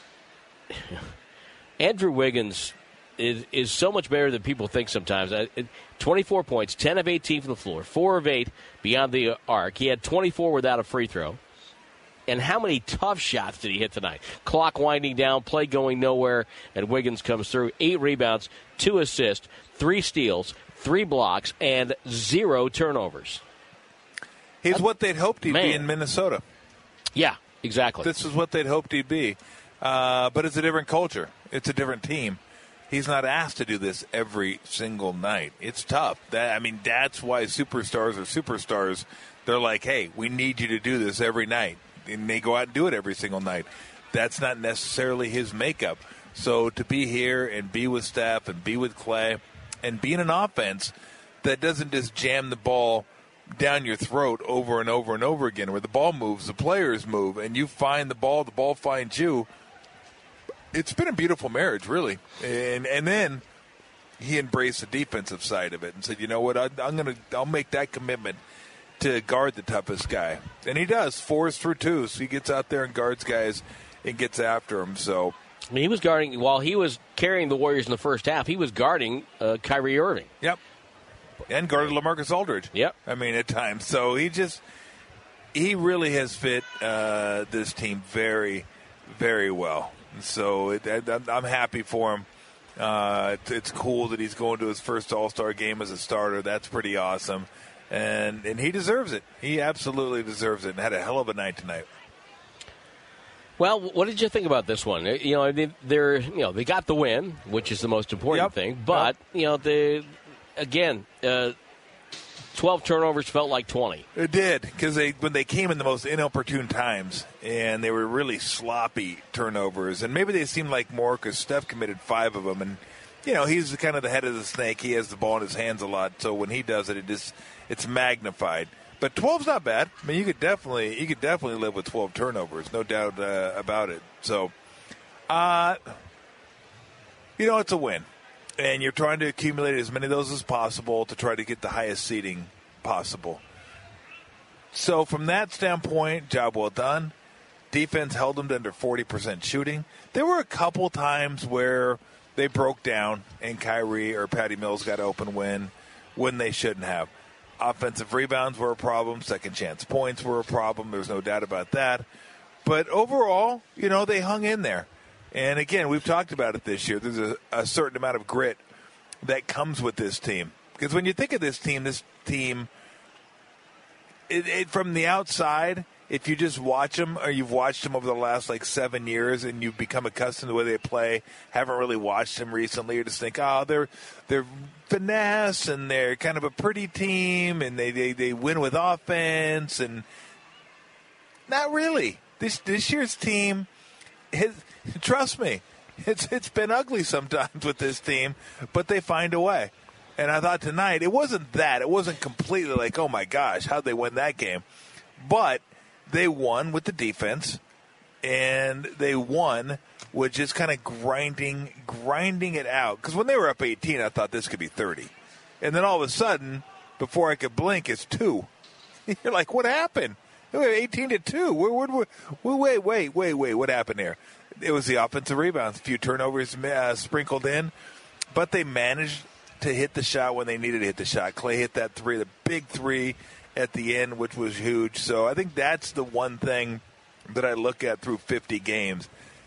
Andrew Wiggins is, is so much better than people think sometimes. 24 points, 10 of 18 from the floor, 4 of 8 beyond the arc. He had 24 without a free throw and how many tough shots did he hit tonight? Clock winding down, play going nowhere, and Wiggins comes through. Eight rebounds, two assists, three steals, three blocks, and zero turnovers. He's what they'd hoped he'd Man. be in Minnesota. Yeah, exactly. This is what they'd hoped he'd be. Uh, but it's a different culture, it's a different team. He's not asked to do this every single night. It's tough. That I mean, that's why superstars are superstars. They're like, hey, we need you to do this every night and they go out and do it every single night. That's not necessarily his makeup. So to be here and be with Steph and be with Klay and be in an offense that doesn't just jam the ball down your throat over and over and over again, where the ball moves, the players move, and you find the ball, the ball finds you. It's been a beautiful marriage, really. And and then he embraced the defensive side of it and said, you know what, I, I'm gonna, I'll make that commitment to guard the toughest guy, and he does fours through two. So he gets out there and guards guys and gets after them. So. I mean, he was guarding while he was carrying the Warriors in the first half. He was guarding uh, Kyrie Irving. Yep, and guarded LaMarcus Aldridge. Yep. I mean, at times. So he just he really has fit uh, this team very, very well. So it, I'm happy for him. Uh, it's cool that he's going to his first All Star game as a starter. That's pretty awesome, and and he deserves it. He absolutely deserves it. And had a hell of a night tonight. Well, what did you think about this one? You know, they're you know they got the win, which is the most important yep. thing. But yep. you know, they again, uh, 12 turnovers felt like 20. It did because they when they came in the most inopportune times and they were really sloppy turnovers and maybe they seemed like more because Steph committed five of them and you know he's kind of the head of the snake. He has the ball in his hands a lot, so when he does it, it just it's magnified. But 12's not bad. I mean, you could definitely you could definitely live with 12 turnovers, no doubt uh, about it. So, uh, you know, it's a win and you're trying to accumulate as many of those as possible to try to get the highest seating possible. So, from that standpoint, job well done. Defense held them to under 40% shooting. There were a couple times where they broke down and Kyrie or Patty Mills got open when when they shouldn't have. Offensive rebounds were a problem. Second chance points were a problem. There's no doubt about that. But overall, you know, they hung in there. And again, we've talked about it this year. There's a, a certain amount of grit that comes with this team. Because when you think of this team, this team, it, it, from the outside, if you just watch them or you've watched them over the last like seven years and you've become accustomed to the way they play, haven't really watched them recently, or just think, oh, they're they're finesse and they're kind of a pretty team and they, they, they win with offense and not really. This this year's team has Trust me, it's it's been ugly sometimes with this team, but they find a way. And I thought tonight it wasn't that. It wasn't completely like, oh my gosh, how'd they win that game? But they won with the defense, and they won with just kind of grinding, grinding it out. Because when they were up 18, I thought this could be 30, and then all of a sudden, before I could blink, it's two. You're like, what happened? 18 to two. Wait, wait, wait, wait, wait. What happened there? it was the offensive rebounds, a few turnovers uh, sprinkled in, but they managed to hit the shot when they needed to hit the shot. Klay hit that three, the big three at the end, which was huge. So I think that's the one thing that I look at through 50 games.